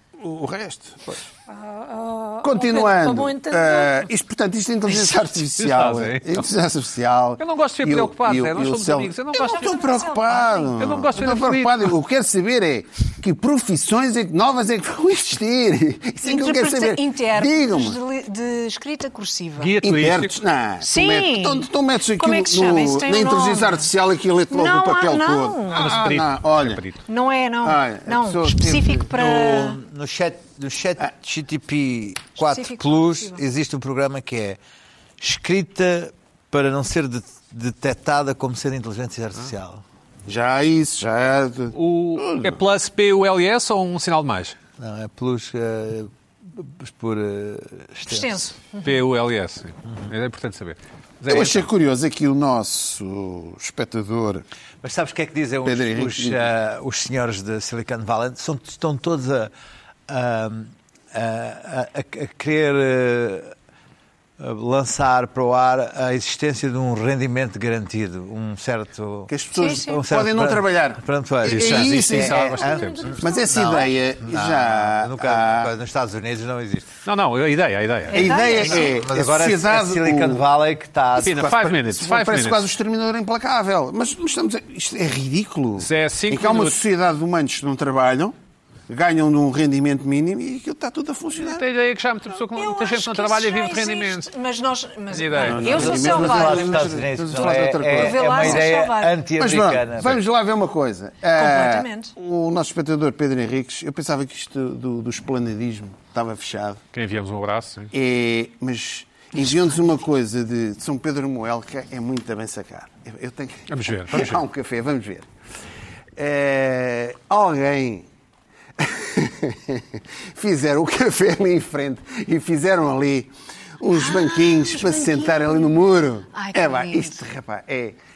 O, o resto, pois. oh, ah, Continuando. ao Pedro, para bom entendedor. eh, isto, portanto, isto é inteligência artificial. Fazem. é Inteligência artificial. Eu não gosto de ser E o- preocupado, e o- é, nós e o somos cel- amigos, eu não eu gosto não de estou ser preocupado. Eu não gosto de estou ser aflito. preocupado. O que eu quero saber é que profissões é que- novas é que vão existir. Isso é que eu quero saber. Interpreta- Intérpretes Digam-me. de, de escrita cursiva. Guia Intérpretes, turístico. não. Sim. Tu metes- Então, então metes aqui Como é que se chama? Isso tem na um nome. inteligência artificial e aquilo lê logo Não, o papel ah, não. todo. Chama-se Ah, perito. não, Olha, É perito. Não é, não. Ah, a não, pessoa teve- específico para... No, no chat, no chat Ah. GTP 4 Específico Plus possível. existe um programa que é Ah. escrita para não ser de- detectada como sendo inteligência artificial. Já há isso, já há... O, é plus PULS ou um sinal de mais? Não, é pelos. eh, por eh, extenso. Extenso. PULS. sim. É importante saber. Mas é Eu isso. achei curioso aqui o nosso espectador. Mas sabes o que é que dizem os, Pedro Henrique os, diz. ah, os senhores de Silicon Valley? São- estão todos a, a- a- a- a querer eh, a lançar para o ar a existência de um rendimento garantido, um certo. Que as pessoas Sim, sim. um certo podem não pra- trabalhar. Prontuário. Isso já É existe, isso há é- bastante é- tempo. Mas essa Não, ideia não, já. nunca- há- nunca- nos Estados Unidos não existe. Não, não, a ideia, a A ideia. ideia é. Mas agora a é, é sociedade, Silicon o- Valley que está. Pina, quase five pare- minutes, parece five quase o minutes. exterminador implacável. Mas, mas estamos a- isto é ridículo. Isso é cinco Em que há uma minutos. sociedade de humanos que não trabalham, ganham de um rendimento mínimo e aquilo está tudo a funcionar. Tem a ideia que já há muita, pessoa, que- Eu muita gente que acho não que trabalha e isso vive já de rendimento. existe, Mas nós. Mas, Minha ideia. bem, Não, eu não, sou mas eu acho selvagem. que Estamos a falar de outra É, coisa. é uma Vê lá, ideia só vai. Mas vamos, anti-americana. vamos lá ver uma coisa. Ah, Completamente. o nosso espectador Pedro Henriques, eu pensava que isto do, do esplanadismo estava fechado. Quem enviamos um abraço, sim. É, mas enviou-nos uma coisa de de São Pedro Moel que é muito bem sacado. Eu, eu tenho... que- Vamos ver, vamos ver. Há um café, vamos ver. É, alguém fizeram o café ali em frente e fizeram ali uns banquinhos para se sentar ali no muro. Ai, que é lá, lindo. isto, rapaz, é,